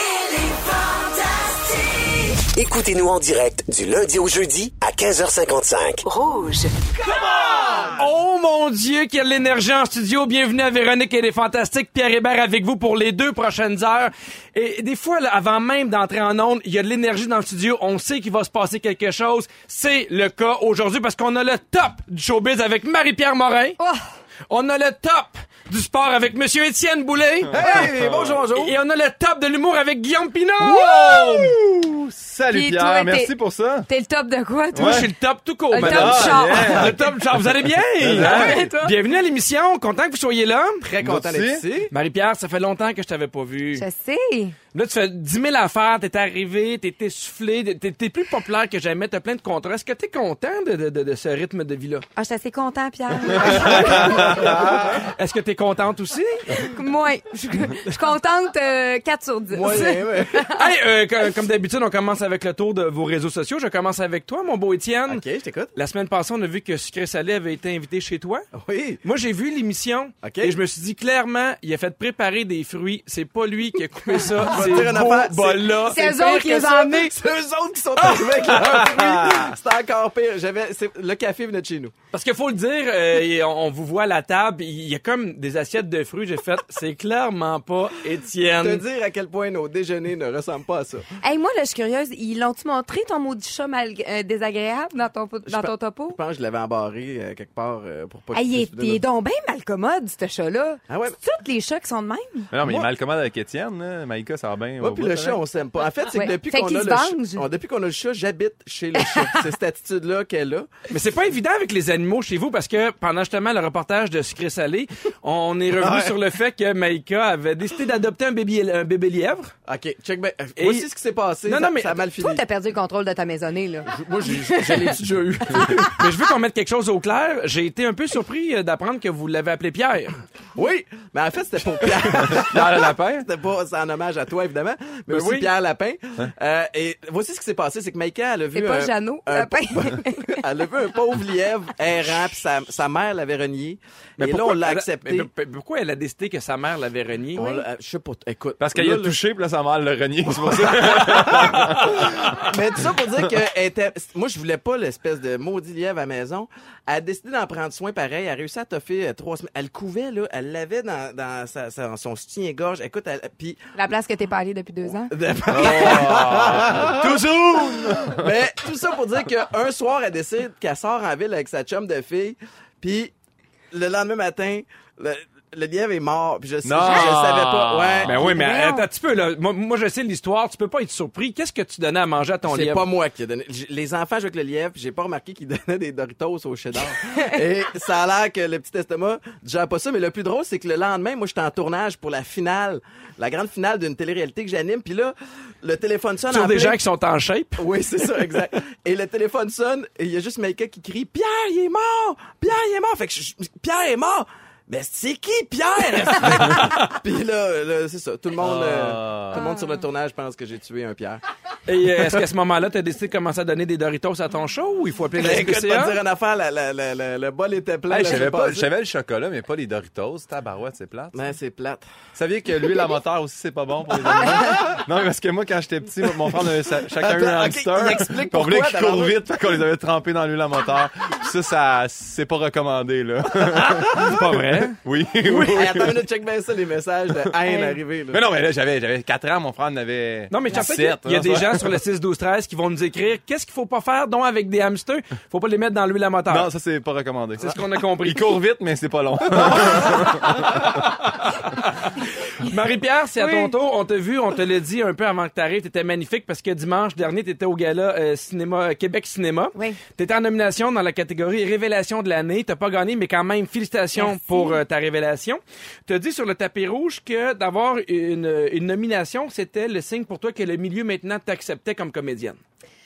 Écoutez-nous en direct du lundi au jeudi à 15h55. Rouge. Oh mon Dieu, quelle énergie en studio. Bienvenue à Véronique et les Fantastiques. Pierre Hébert avec vous pour les deux prochaines heures. Et des fois, là, avant même d'entrer en onde, il y a de l'énergie dans le studio. On sait qu'il va se passer quelque chose. C'est le cas aujourd'hui parce qu'on a le top du showbiz avec Marie-Pierre Morin. Oh. Oh, On a le top du sport avec Monsieur Étienne Boulay. Hey, bonjour, bonjour. Et on a le top de l'humour avec Guillaume Pinot. Wow! Salut Puis Pierre, toi, t'es- merci pour ça. T'es le top de quoi, toi? Moi, Ouais. je suis le top tout court. Le madame. Ah, top du char. Le top du char. Vous allez bien? et toi? Bienvenue à l'émission. Content que vous soyez là. Très content Merci. d'être ici. Marie-Pierre, ça fait longtemps que je t'avais pas vu. Je sais. Là, tu fais 10 000 affaires, t'es arrivé, t'es essoufflé, t'es t'es plus populaire que jamais, t'as plein de contrats. Est-ce que t'es content de, de- de- de ce rythme de vie-là? Ah, je suis assez content, Pierre. Est-ce que t'es contente aussi? Moi, je je suis contente euh, 4 sur 10. Hey, euh, co- comme d'habitude, on commence avec le tour de vos réseaux sociaux. Je commence avec toi, mon beau Étienne. je t'écoute. La semaine passée, on a vu que Sucré Salé avait été invité chez toi. Oui. Moi, j'ai vu l'émission OK. et je me suis dit clairement, il a fait préparer des fruits. C'est pas lui qui a coupé ça. Je C'est vais te dire une affaire, beau bol-là. C'est eux autres qui les ont amenés. C'est eux autres qui sont arrivés avec leurs fruits. C'était encore pire. J'avais, c'est- le café venait de chez nous. Parce qu'il faut le dire, euh, et on, on vous voit à la table, il y a comme des assiettes de fruits. J'ai fait, c'est clairement pas Te Um. Étienne. dire à quel point nos déjeuners ne ressemblent pas à ça. Hey, moi, là, je suis curieuse. Ils l'ont-tu montré, ton maudit chat mal, euh, désagréable, dans ton, dans ton Je topo? pense que je l'avais embarré euh, quelque part euh, pour pas Hey, il qu'il est, puisse- il est donc bien malcommode, ce chat-là. Ah ouais. C'est tous les chats qui sont de même? Mais non, Moi- mais il est mal commode avec Étienne, là. Maïka, ça va bien. Moi au puis bout, le là. chat, on s'aime pas. En fait, c'est que Ouais. depuis Fait qu'on qu'il a se le chat, venge. on- depuis qu'on a le chat, j'habite chez le chat. c'est cette attitude-là qu'elle a. Mais c'est pas évident avec les animaux chez vous parce que pendant justement le reportage de Sucré Salé, on est revenu sur le fait que Maïka avait décidé d'adopter un bébé, un bébé lièvre. OK, check ben. euh, Et- Voici ce qui s'est passé. Non, Ça- non, mais- ça a mal fini. Toi, t'as perdu le contrôle de ta maisonnée, là. Moi, j'ai- je l'ai déjà eu. Mais je veux qu'on mette quelque chose au clair. J'ai été un peu surpris euh, d'apprendre que vous l'avez appelé Pierre. Oui, mais en fait, c'était pour Pierre. Dans le lapin. C'était pas c'est en hommage à toi, évidemment, mais Ben aussi oui. Hein? Pierre Lapin. Euh, et voici ce qui s'est passé, c'est que Maïka, elle a vu... C'est pas un- Jeannot, un Lapin. pau- elle a vu un pauvre lièvre errant, puis sa, sa mère l'avait renié. et là, on pourquoi- l'a elle a- mais ben, euh, accepté. p- p- pourquoi elle a décidé que sa mère l'avait renié? On l'a- je sais pas, écoute. Parce qu'il a là, touché, puis là, sa mère l'a renié. C'est pour ça. là, Mais tout ça pour dire que elle était, moi, je voulais pas l'espèce de maudit lièvre à la maison. Elle a décidé d'en prendre soin pareil. Elle a réussi à toffer euh, trois semaines. Elle couvait, là. Elle l'avait dans, dans sa- sa- son soutien-gorge. Écoute, elle, puis La place que t'es pas allée depuis deux ans. Oh. Mais tout ça pour dire qu'un soir, elle décide qu'elle sort en ville avec sa chum de fille, puis le lendemain matin, le, le lièvre est mort, puis je, sais- je, Non. savais pas. Ouais. Ben oui, mais Voyons. hein. attends un petit peu, là. Moi, moi, je sais l'histoire. Tu peux pas être surpris. Qu'est-ce que tu donnais à manger à ton C'est lièvre? pas moi qui ai donné. J- Les enfants jouent avec le lièvre, puis j'ai pas remarqué qu'ils donnaient des Doritos au cheddar. Et ça a l'air que le petit estomac digère pas ça. Mais le plus drôle, c'est que le lendemain, moi, j'étais en tournage pour la finale, la grande finale d'une télé-réalité que j'anime. Puis là, le téléphone sonne en Sur des gens plein- qui sont en shape. Oui, c'est ça, exact. Et le téléphone sonne et il y a juste Maïka qui crie Pierre, il est mort! Pierre, il est mort! Fait que je- je- Pierre est mort! Mais c'est qui Pierre? Puis là, là, c'est ça. Tout le monde, Ah. euh, tout le monde sur le tournage pense que j'ai tué un Pierre. Et euh, est-ce qu'à ce moment-là, t'as décidé de commencer à donner des Doritos à ton show ou il faut appeler la Mais écoute, pas te SPCA? dire une affaire, la- la- la- la- le bol était plein. Ben, Hey, là, je j'ai savais pas- passé. je savais le chocolat, mais pas les Doritos. Tabarouette, c'est plate. Ouais, c'est plate. Vous saviez que l'huile à moteur aussi, c'est pas bon pour les animaux? non, parce que moi, quand j'étais petit, moi, mon frère, on avait sa- chacun eu un Attends, ok, hamster. il explique Puis on voulait pourquoi, qu'ils courent tabarouette. vite, fait qu'on les avait trempés dans l'huile à moteur. Puis ça, ça, c'est pas recommandé, là. c'est pas vrai? Oui. oui. Hey, attends une minute, check bien ça, les messages de haine arrivés. là. Mais non, mais là, j'avais, j'avais 4 ans, mon frère en avait. Non, mais je sais qu'il y a- 17, il y a hein, des ça. gens sur le 6-12-13 qui vont nous écrire qu'est-ce qu'il faut pas faire, donc, avec des hamsters. Faut pas les mettre dans l'huile à moteur. Non, ça, c'est pas recommandé. c'est ce qu'on a compris. Il court vite, mais c'est pas long. Marie-Pierre, c'est à ton tour. On t'a vu, on te l'a dit un peu avant que t'arrives. T'étais magnifique parce que dimanche dernier, t'étais au gala euh, cinéma, Québec Cinéma. Oui. T'étais en nomination dans la catégorie Révélation de l'année. T'as pas gagné, mais quand même, félicitations Merci. pour euh, ta révélation. T'as dit sur le tapis rouge que d'avoir une, une nomination, c'était le signe pour toi que le milieu maintenant t'acceptait comme comédienne.